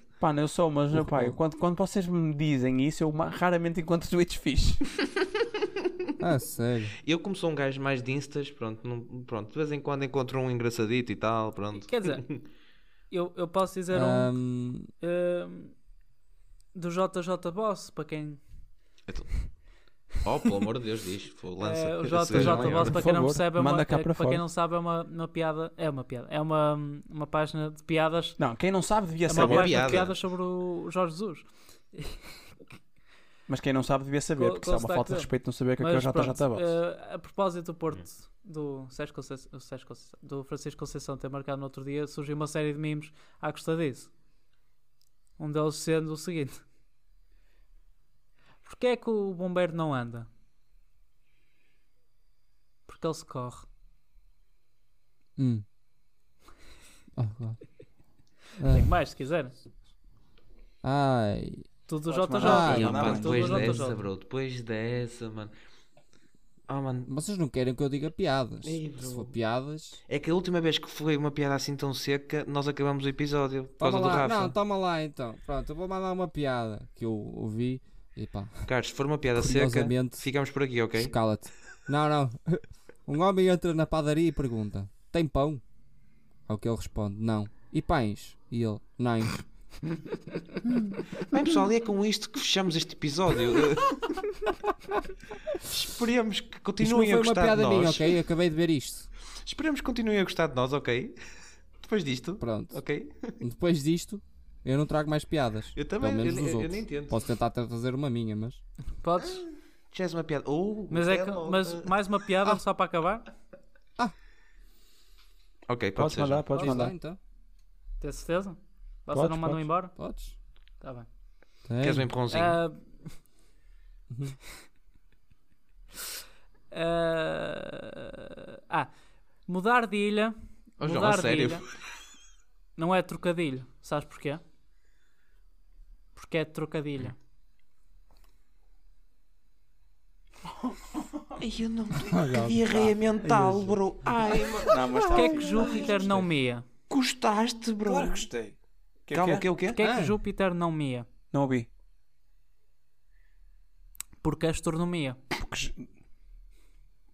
Pá, eu sou, mas pá, eu, quando, quando vocês me dizem isso, eu ma- raramente encontro tweets fixe. Ah, sério. Eu, como sou um gajo mais de instas, pronto, não- pronto, de vez em quando encontro um engraçadito e tal, pronto. Quer dizer, eu, eu posso dizer um Ahm, ehm, do JJ Boss, para quem. Oh, pelo amor de Deus, diz. Pô, lança. um eh, o Seja JJ maior. Boss, para quem não Por favor, percebe, é uma, manda cá é- para para quem fora. não sabe, é uma, uma piada. É uma piada. É uma, uma página de piadas. Não, quem não sabe devia É uma boa saber. página piada. de piadas sobre o Jorge Jesus. é Mas quem não sabe devia saber, Com- porque com isso é uma sotaque falta de dele. respeito não saber o que é que é o Mas, JJ pronto, Boss. eh, a propósito do Porto, do, Sérgio Conceição, do Sérgio Conceição- do Francisco Conceição ter marcado no outro dia, surgiu uma série de memes à custa disso. Um deles sendo o seguinte: Porquê é que o bombeiro não anda? Porque ele se corre. hum. Ah, claro. Tem mais, se quiserem. Ah, ai. Tudo do Ótimo, JJ. Ah, Ai, não, opa, não, tudo do depois dessa, JJ. bro, depois dessa, mano. Ah, mano, Vocês não querem que eu diga piadas. Ei, Se bro. for piadas. é que a última vez que foi uma piada assim tão seca, nós acabamos o episódio por causa do Toma lá, Rafa. tá. não, toma lá então. Pronto, eu vou mandar uma piada que eu ouvi. E pá, Carlos, se for uma piada seca, Curiosamente- ficamos por aqui, ok? escala-te. Não, não. Um homem entra na padaria e pergunta: Tem pão? Ao que ele responde: Não. E pães? E ele: Não. Bem, pessoal, e é com isto que fechamos este episódio. Esperemos que Isto não continuem foi a uma gostar de piada minha, nós. ok? Acabei de ver isto. Esperemos que continuem a gostar de nós, ok? Depois disto, Pronto. ok? Depois disto, eu não trago mais piadas. Eu também, Pelo menos eu- dos eu- eu outros. nem tento. Posso tentar até fazer uma minha, mas. Podes? Já és uma piada. Oh, Mas, é que- ela- mas mais uma piada só para acabar. Ok, pode Podes ser. mandar, já. podes Podes lá, mandar. então? Tem certeza? Vocês Podes, não mandam podes. embora? Podes? Está bem. Tem. Queres um empurrãozinho? Ah, Ah, ah, mudar de ilha. Oh, João, a mudar sério? de ilha. Não é trocadilho. Sabes porquê? Porque é trocadilho. Ai, eu não. Ah, já. Diarreia mental, bro. Ai, mano. Não, mas Porquê tá é fixe. que Júpiter não mia? Gostaste, bro. Claro que gostei. Que é Calma, que é? o quê? O quê? Porquê é que Ah. Júpiter não mia? Não ouvi. Porque é astronomia.